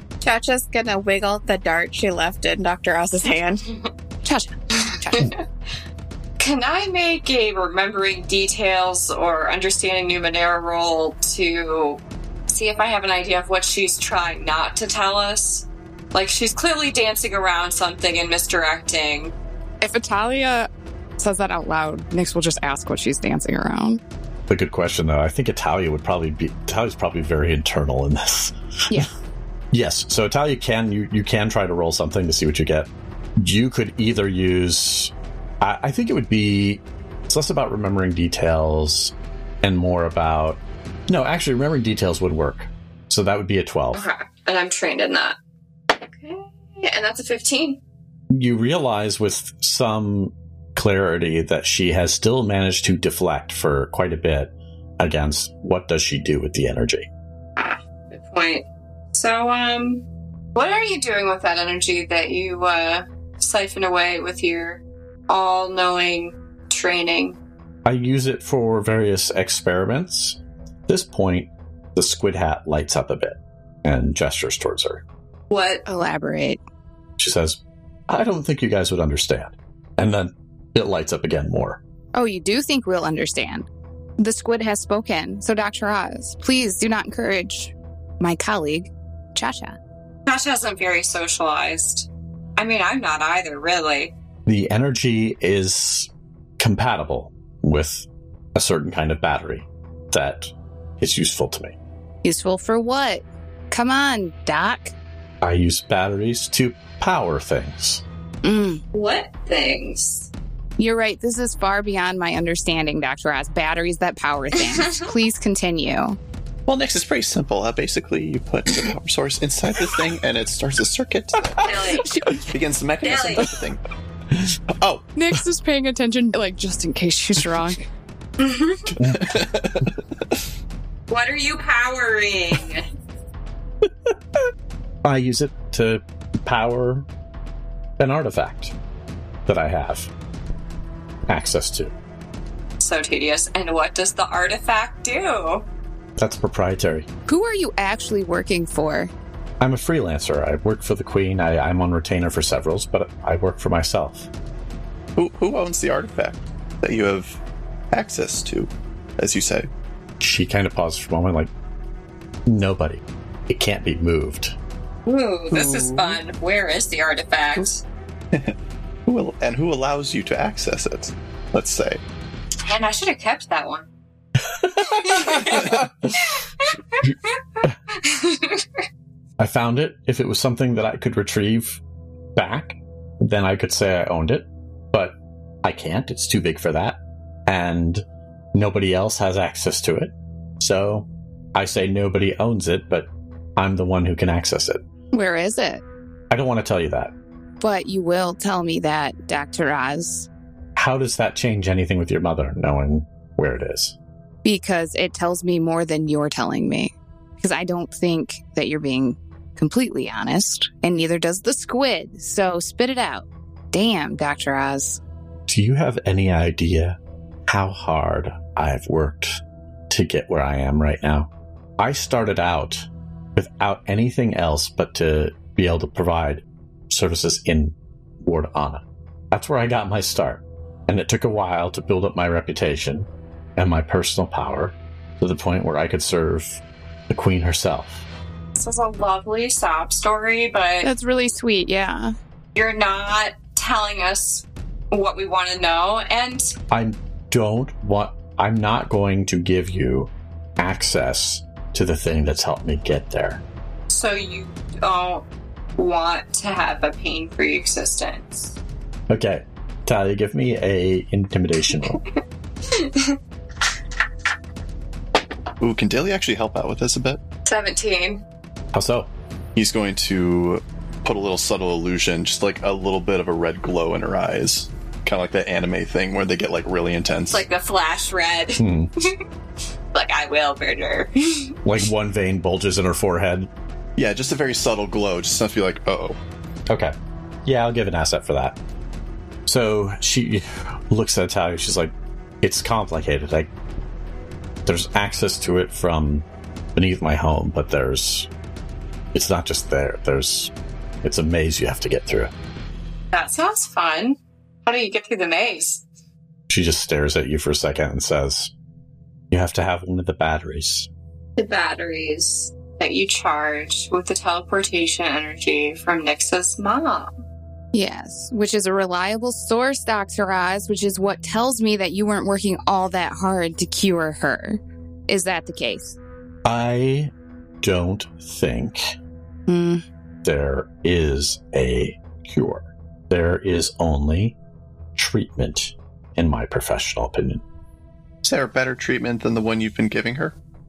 Chacha's gonna wiggle the dart she left in Dr. Oz's hand. Cha-cha. Cha-cha. Can I make a remembering details or understanding Numenera roll to see if I have an idea of what she's trying not to tell us? Like she's clearly dancing around something and misdirecting. If Atalia says that out loud, Nix will just ask what she's dancing around. A good question, though. I think Atalia would probably be Atalia's probably very internal in this. Yeah. yes. So Atalia can you you can try to roll something to see what you get. You could either use. I, I think it would be. It's less about remembering details and more about. No, actually, remembering details would work. So that would be a twelve. Okay. And I'm trained in that. Okay. And that's a 15. You realize with some clarity that she has still managed to deflect for quite a bit against what does she do with the energy. Ah, good point. So, um, what are you doing with that energy that you, uh, siphon away with your all knowing training? I use it for various experiments. At this point, the squid hat lights up a bit and gestures towards her. What? Elaborate. She says, I don't think you guys would understand. And then it lights up again more. Oh, you do think we'll understand? The squid has spoken. So, Dr. Oz, please do not encourage my colleague, Chacha. Tasha isn't very socialized. I mean, I'm not either, really. The energy is compatible with a certain kind of battery that is useful to me. Useful for what? Come on, Doc. I use batteries to power things. Mm. What things? You're right. This is far beyond my understanding, Dr. Oz. Batteries that power things. Please continue. Well, next is pretty simple. Uh, basically, you put the power source inside the thing, and it starts a circuit, begins the mechanism of the thing. Oh, Nix is paying attention, like, just in case she's wrong. What are you powering? I use it to power an artifact that I have access to. so tedious. And what does the artifact do? That's proprietary. Who are you actually working for? I'm a freelancer. I work for the Queen. I, I'm on retainer for severals, but I work for myself. who who owns the artifact that you have access to, as you say? She kind of pauses for a moment, like, nobody. It can't be moved. Ooh, this is fun. Where is the artifact? Who al- and who allows you to access it? Let's say. And I should have kept that one. I found it. If it was something that I could retrieve back, then I could say I owned it. But I can't. It's too big for that. And nobody else has access to it. So I say nobody owns it, but I'm the one who can access it. Where is it? I don't want to tell you that. But you will tell me that, Dr. Oz, How does that change anything with your mother, knowing where it is? because it tells me more than you're telling me. Because I don't think that you're being completely honest, and neither does the squid. So spit it out. Damn, Dr. Oz. Do you have any idea how hard I've worked to get where I am right now? I started out without anything else but to be able to provide services in Ward Anna. That's where I got my start. And it took a while to build up my reputation and my personal power to the point where I could serve the Queen herself. This is a lovely sob story, but That's really sweet, yeah. you're not telling us what we want to know. And I don't want, I'm not going to give you access to the thing that's helped me get there. so you don't want to have a pain free existence. Okay, Talia, give me a intimidation roll. Ooh, can Dilly actually help out with this a bit? 17. How so? He's going to put a little subtle illusion, just like a little bit of a red glow in her eyes. Kind of like that anime thing where they get like really intense. It's like the flash red. Hmm. like, I will murder. Like one vein bulges in her forehead. Yeah, just a very subtle glow, just enough to be like, oh. Okay. Yeah, I'll give an asset for that. So she looks at Talia. She's like, "It's complicated. Like, there's access to it from beneath my home, but there's, it's not just there. There's, it's a maze you have to get through." that sounds fun. How do you get through the maze? She just stares at you for a second and says, "You have to have one of the batteries." The batteries. That you charge with the teleportation energy from Nix's mom. Yes, which is a reliable source, Dr. Oz, which is what tells me that you weren't working all that hard to cure her. Is that the case? I don't think Hmm. there is a cure. There is only treatment, in my professional opinion. Is there a better treatment than the one you've been giving her?